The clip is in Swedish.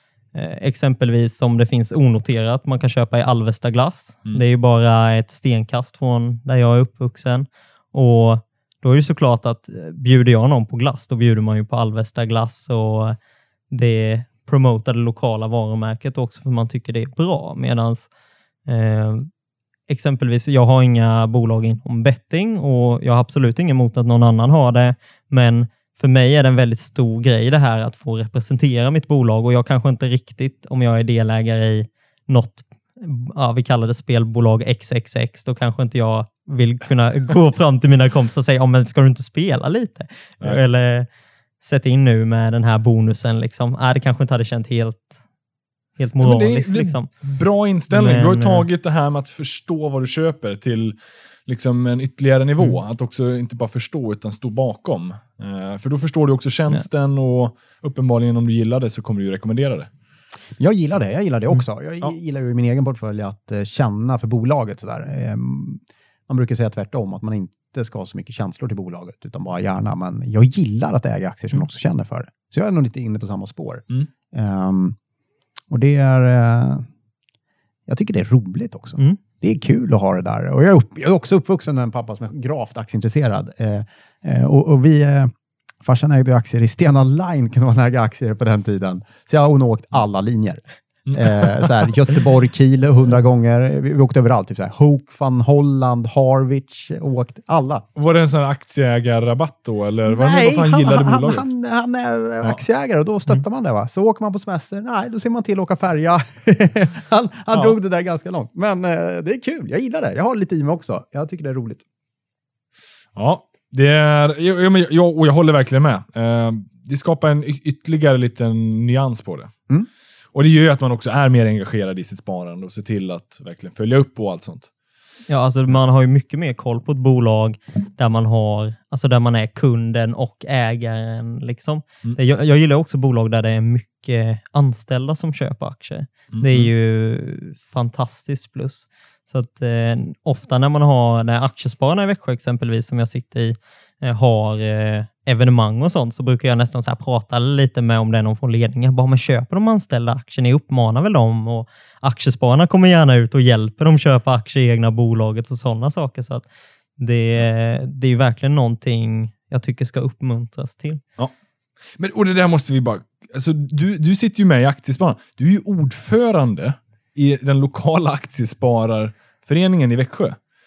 exempelvis om det finns onoterat man kan köpa i Alvesta glass. Mm. Det är ju bara ett stenkast från där jag är uppvuxen. Och då är det såklart att eh, bjuder jag någon på glass, då bjuder man ju på Alvesta glass och det promotar det lokala varumärket också för man tycker det är bra. Medans eh, exempelvis, jag har inga bolag inom betting och jag har absolut inget emot att någon annan har det, men för mig är det en väldigt stor grej det här att få representera mitt bolag och jag kanske inte riktigt, om jag är delägare i något, ja, vi kallar det spelbolag XXX, då kanske inte jag vill kunna gå fram till mina kompisar och säga, ja, men ska du inte spela lite? Nej. Eller sätta in nu med den här bonusen. Liksom. Äh, det kanske inte hade känt helt, helt men det är- moraliskt. det är- liksom. Bra inställning. du har Men, tagit det här med att förstå vad du köper till liksom en ytterligare nivå. Mm. Att också inte bara förstå utan stå bakom. Eh, för då förstår du också tjänsten och uppenbarligen om du gillar det så kommer du ju rekommendera det. Jag gillar det, jag gillar det också. Jag Mm. Ja. gillar ju i min egen portfölj att eh, känna för bolaget. Sådär. Eh, man brukar säga tvärtom, att man inte ska ha så mycket känslor till bolaget, utan bara gärna. Men jag gillar att äga aktier som man också känner för. Så jag är nog lite inne på samma spår. Mm. Ehm, och det är... eh, jag tycker det är roligt också. Mm. Det är kul att ha det där. Och jag, är upp, jag är också uppvuxen med en pappa som är gravt aktieintresserad. Eh, eh, och, och vi... Eh, Farsan ägde aktier i Stena Line, kunde man äga aktier på den tiden. Så jag har nog åkt alla linjer. Eh, så här, Göteborg, Kiel hundra gånger. Vi, vi åkte överallt. Typ så här, van Holland, Harwich. Åkt alla. Var det en sån här aktieägarrabatt då? Eller var som han gillade han, bolaget? han, han är aktieägare och då stöttar man det. Va? Så åker man på semester, nej, då ser man till att åka färja. han han Ja. drog det där ganska långt. Men eh, det är kul, jag gillar det. Jag har lite i mig också. Jag tycker det är roligt. Ja, det är, ja, ja, men jag, och jag håller verkligen med. Eh, det skapar en ytterligare liten nyans på det. Mm. Och det gör ju att man också är mer engagerad i sitt sparande och ser till att verkligen följa upp och allt sånt. Ja, alltså man har ju mycket mer koll på ett bolag där man har, alltså där man är kunden och ägaren. Liksom. Mm. Jag, jag gillar också bolag där det är mycket anställda som köper aktier. Mm. Det är ju fantastiskt plus. Så att eh, ofta när man har, när Aktiespararna i Växjö exempelvis, som jag sitter i, Eh, har eh, evenemang och sånt, så brukar jag nästan så här prata lite med om det är någon från ledningen. Bara, men köper de anställda aktier? Ni uppmanar väl dem? Och Aktiespararna kommer gärna ut och hjälper dem köpa aktier i egna bolaget och sådana saker. Så att det, det är ju verkligen någonting jag tycker ska uppmuntras till. Men, och det där måste vi bara... Alltså, du, du sitter ju med i Aktiespararna. Du är ju ordförande i den lokala aktiespararföreningen i Växjö.